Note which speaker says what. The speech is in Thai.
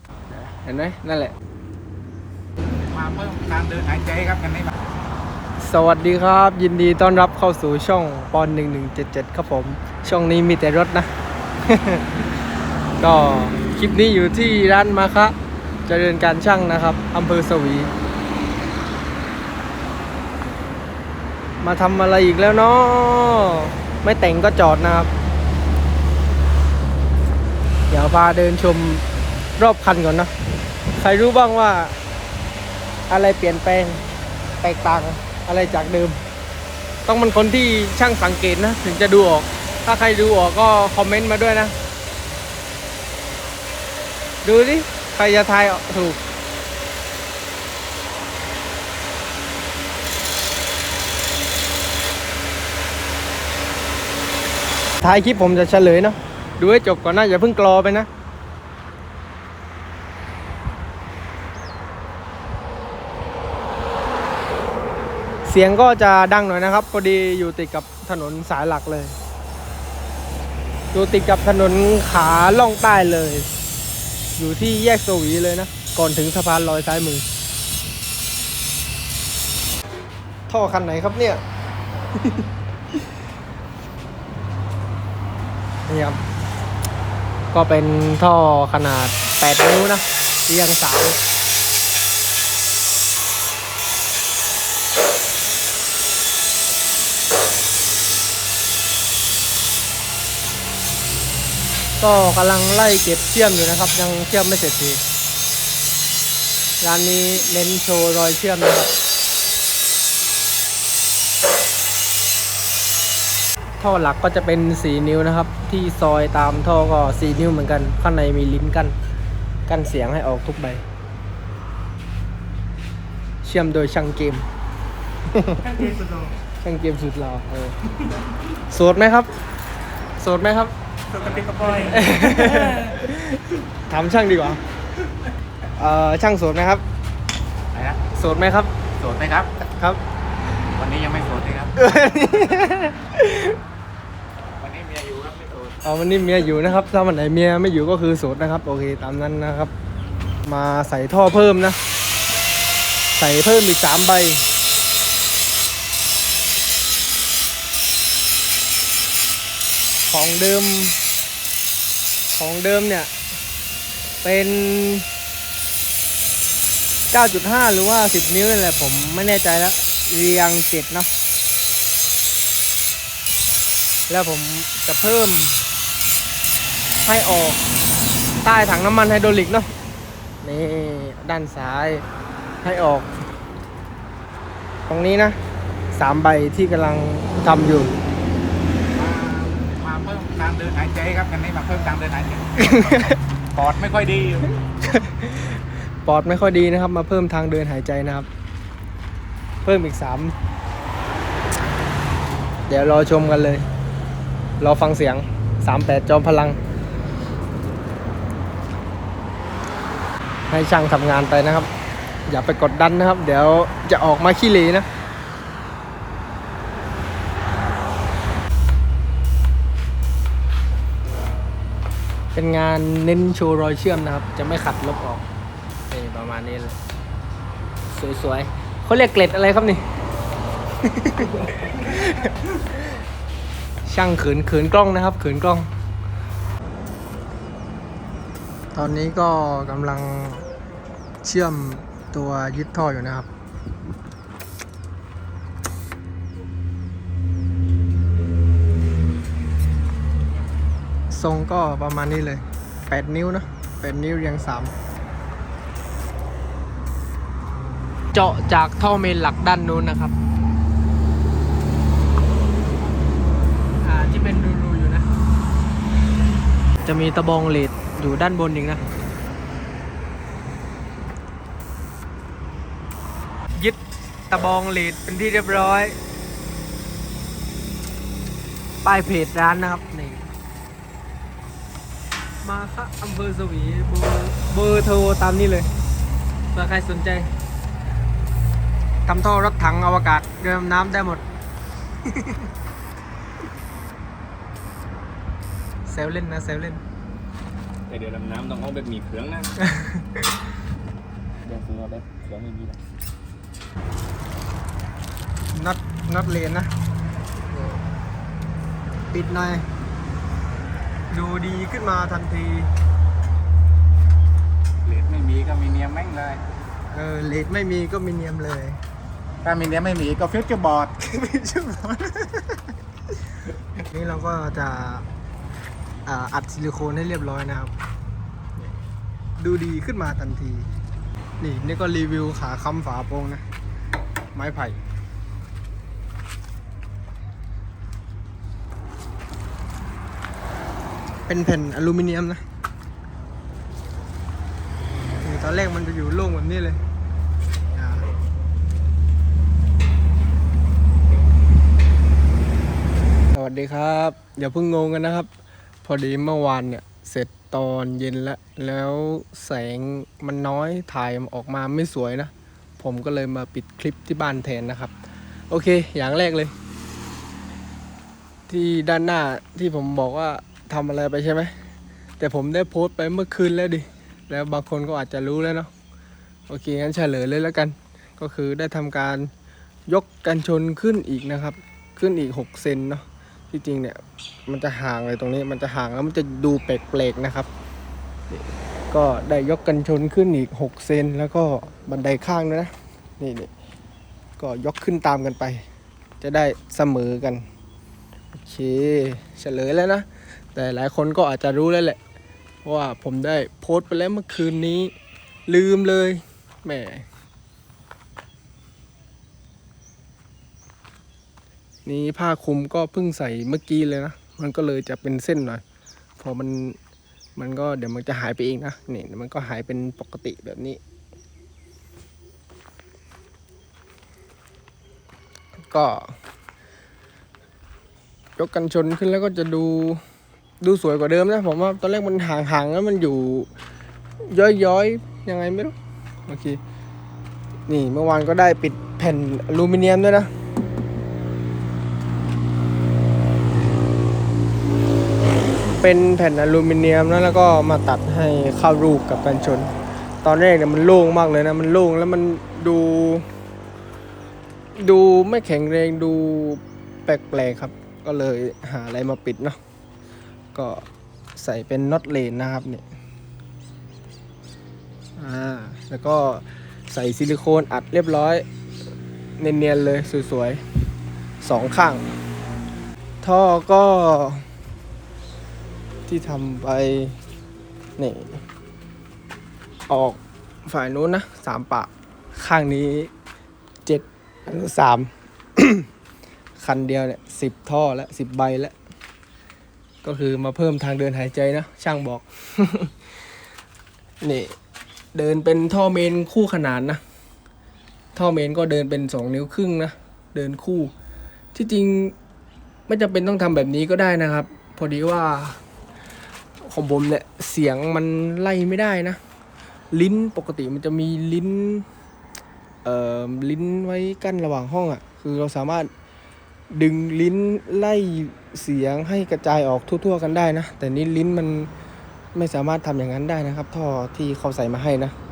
Speaker 1: เห็นไหมนั่นแหละ
Speaker 2: มาเพิ่มการเดินหายใจครับกันนี้มา
Speaker 1: สวัสดีครับ ยินดีต้อนรับเข้าสู่ช่องปอนหนึ่งหนึ่งเจ็ดเจ็ดครับผม ช่องนี้มีแต่รถนะ ก็คลิปนี้อยู่ที่ร้านมาคะเจริญการช่างนะครับอำเภอสวี มาทำอะไรอีกแล้วเนาะไม่แต่งก็จอดนะครับ เดี๋ยวพาเดินชมรอบคันก่อนเนะใครรู้บ้างว่า อะไรเปลี่ยนแปลงแตกต่างอะไรจากเดิม ต้องเป็นคนที่ช่างสังเกตนะ ถึงจะดูออก ถ้าใครดูออกก็คอมเมนต์มาด้วยนะ ดูดิใครจะทายถูกท้ายคลิปผมจะเฉลยเนาะ ดูให้จบก่อนนะอย่าเพิ่งกรอไปนะ เสียงก็จะดังหน่อยนะครับพอดีอยู่ติดกับถนนสายหลักเลย อยู่ติดกับถนนขาล่องใต้เลย อยู่ที่แยกสวีเลยนะ ก่อนถึงสะพานลอยซ้ายมือ ท่อคันไหนครับเนี่ยนี่ครับ ก็เป็นท่อขนาด 8 นิ้วนะเรียงสามก็กำลังไล่เก็บเชื่อมอยู่นะครับ ยังเชื่อมไม่เสร็จทีร้านนี้เน้นโชว์รอยเชื่อมนะครับ ท่อหลักก็จะเป็น 4 นิ้วนะครับ ที่ซอยตามท่อก็ 4 นิ้วเหมือนกัน ข้างในมีลิ้นกันกันเสียงให้ออกทุกใบ เชื่อมโดยช่างเกม
Speaker 2: แค่เจสุดโล
Speaker 1: ช่างเกมสุดหล่อเออโสดไหมครับ โสดไหมครับ
Speaker 2: สุดกระปิกกระปอย
Speaker 1: ถามช่างดีกว่าเอ่อช่างโสดไหมครับ
Speaker 2: ไหนนะ
Speaker 1: โสดไหมครับ
Speaker 2: โสดไหมครับ
Speaker 1: ครับ
Speaker 2: วันนี้ยังไม่โสดเลยครับ วันนี้เมียอยู่ครับไม่โสด
Speaker 1: เอาวันนี้เมียอยู่นะครับ ถ้าวันไหนเมียไม่อยู่ก็คือโสดนะครับ โอเคตามนั้นนะครับ มาใส่ท่อเพิ่มนะ ใส่เพิ่มอีกสามใบของเดิม ของเดิมเนี่ย เป็น 9.5 หรือว่า 10 นิ้วนี่นแหละผมไม่แน่ใจแล้วเรียงเจ็ดเนาะแล้วผมจะเพิ่ม ให้ออกใต้ถังน้ำมันไฮดรอลิกเนาะนี่ด้านซ้ายให้ออก ตรงนี้นะสามใบที่กำลังทำอยู่
Speaker 2: มามาเพิ่มการเดินหายใจครับกันนี้มาเพิ่มการเดินหายใจปอดไม่ค่อยดี
Speaker 1: ปอดไม่ค่อยดีนะครับ มาเพิ่มทางเดินหายใจนะครับ เพิ่มอีกสามเดี๋ยวรอชมกันเลย รอฟังเสียง38จอมพลัง ให้ช่างทำงานไปนะครับ อย่าไปกดดันนะครับ เดี๋ยวจะออกมาขี้เหร่นะเป็นงานเน้นโชว์รอยเชื่อมนะครับ จะไม่ขัดลบออกนี่ประมาณนี้เลย สวยๆเขาเรียกเกล็ดอะไรครับนี่ ช่างเขินเขินกล้องนะครับเขินกล้อง ตอนนี้ก็กำลังเชื่อมตัวยึดท่ออยู่นะครับทรงก็ประมาณนี้เลย 8 นิ้วนะ8นิ้วเรียง 3 เจาะจากท่อเมนหลักด้านนู้นนะครับอ่าที่เป็นรูๆอยู่นะ จะมีตะบองเลด อยู่ด้านบนอีกนะ ยึดตะบองเลดเป็นที่เรียบร้อย ป้ายเพจร้านนะครับนี่มาค่ะอำเภอสวีเบอร์เบอร์โทรตามนี้เลยเผื่อใครสนใจทำท่อรถถังอวกาศเรือดำน้ำได้หมดเซลเล่นนะเซลเล่น
Speaker 3: แต่เดี๋ยวดำน้ำต้องเอาแบบมีเครื่องนะเดี๋ยวซื้อมาแบบเครื่องไม่มีนะ
Speaker 1: นัดนัดเลนนะ ปิดหน่อยดูดีขึ้นมาทันที
Speaker 2: เลดไม่มีก็มีเนียมแม่งเลย
Speaker 1: เออเลดไม่มีก็มีเนียมเลย
Speaker 2: ถ้ามีเนียมไม่มีก็ฟิวเจอร์บอร์ด
Speaker 1: ชื่อหมอนนี่เราก็จะ อัดซิลิโคนให้เรียบร้อยนะครับ ดูดีขึ้นมาทันที นี่นี่ก็รีวิวขาค้ำฝาโปรงนะ ไม้ไผ่เป็นแผ่นอลูมิเนียมนะนตอนแรกมันจะอยู่โล่งแบบนี้เลยสวัสดีครับ อย่าเพิ่งงงกันนะครับ อดีเมื่อวานเนี่ยเสร็จตอนเย็นแล้ว แล้วแสงมันน้อยถ่ายออกมาไม่สวยนะ ผมก็เลยมาปิดคลิปที่บ้านแทนนะครับ โอเค อย่างแรกเลย ที่ด้านหน้าที่ผมบอกว่าทำอะไรไปใช่ไหม แต่ผมได้โพสต์ไปเมื่อคืนแล้วดิ แล้วบางคนก็อาจจะรู้แล้วเนาะ โอเค งั้นเฉลยเลยแล้วกัน ก็คือได้ทำการยกกันชนขึ้นอีกนะครับ ขึ้นอีก 6 เซนเนาะ ที่จริงเนี่ยมันจะห่างเลยตรงนี้มันจะห่างแล้วมันจะดูแปลกๆนะครับ ก็ได้ยกกันชนขึ้นอีก 6 เซนแล้วก็บันไดข้างด้วยนะนี่นี่ก็ยกขึ้นตามกันไป จะได้เสมอกันโอเคเฉลยแล้วนะ แต่หลายคนก็อาจจะรู้แล้วแหละเพราะว่าผมได้โพสต์ไปแล้วเมื่อคืนนี้ ลืมเลยแหม นี่ผ้าคลุมก็เพิ่งใส่เมื่อกี้เลยนะ มันก็เลยจะเป็นเส้นหน่อย พอมันมันก็เดี๋ยวมันจะหายไปเองนะนี่มันก็หายเป็นปกติแบบนี้ ก็ ยกกันชนขึ้นแล้วก็จะดูดูสวยกว่าเดิมนะผมว่าตอนแรกมันห่างๆแล้วมันอยู่ย้อยๆยังไงไม่รู้โอเคนี่เมื่อวานก็ได้ปิดแผ่นอลูมิเนียมด้วยนะ เป็นแผ่นอลูมิเนียมนะแล้วก็มาตัดให้เข้ารูปกับกันชน ตอนแรกเนี่ยมันโล่งมากเลยนะมันโล่งแล้วมันดู ดูไม่แข็งแรงดูแปลกๆครับ ก็เลยหาอะไรมาปิดเนาะก็ใส่เป็นน็อตเลนนะครับเนี่ยอ่าแล้วก็ใส่ซิลิโคนอัดเรียบร้อย เนียนๆเลยสวยๆสองข้าง ท่อก็ ที่ทำไปนี่ออกฝ่ายนู้นนะสามปาก ข้างนี้เจ็ดอันนู้นสามคันเดียวเนี่ยสิบท่อแล้วสิบใบแล้ว ก็คือมาเพิ่มทางเดินหายใจนะช่างบอก นี่เดินเป็นท่อเมนคู่ขนานนะ ท่อเมนก็เดินเป็นสองนิ้วครึ่งนะ เดินคู่ ที่จริงไม่จำเป็นต้องทำแบบนี้ก็ได้นะครับ พอดีว่า ของผมเนี่ยเสียงมันไล่ไม่ได้นะ ลิ้นปกติมันจะมีลิ้น เอ่อ ลิ้นไว้กั้นระหว่างห้องอะ่ะ คือเราสามารถดึงลิ้นไล่เสียงให้กระจายออกทั่ว ๆ กันได้นะ แต่นี่ลิ้นมันไม่สามารถทำอย่างนั้นได้นะครับ ท่อที่เขาใส่มาให้นะ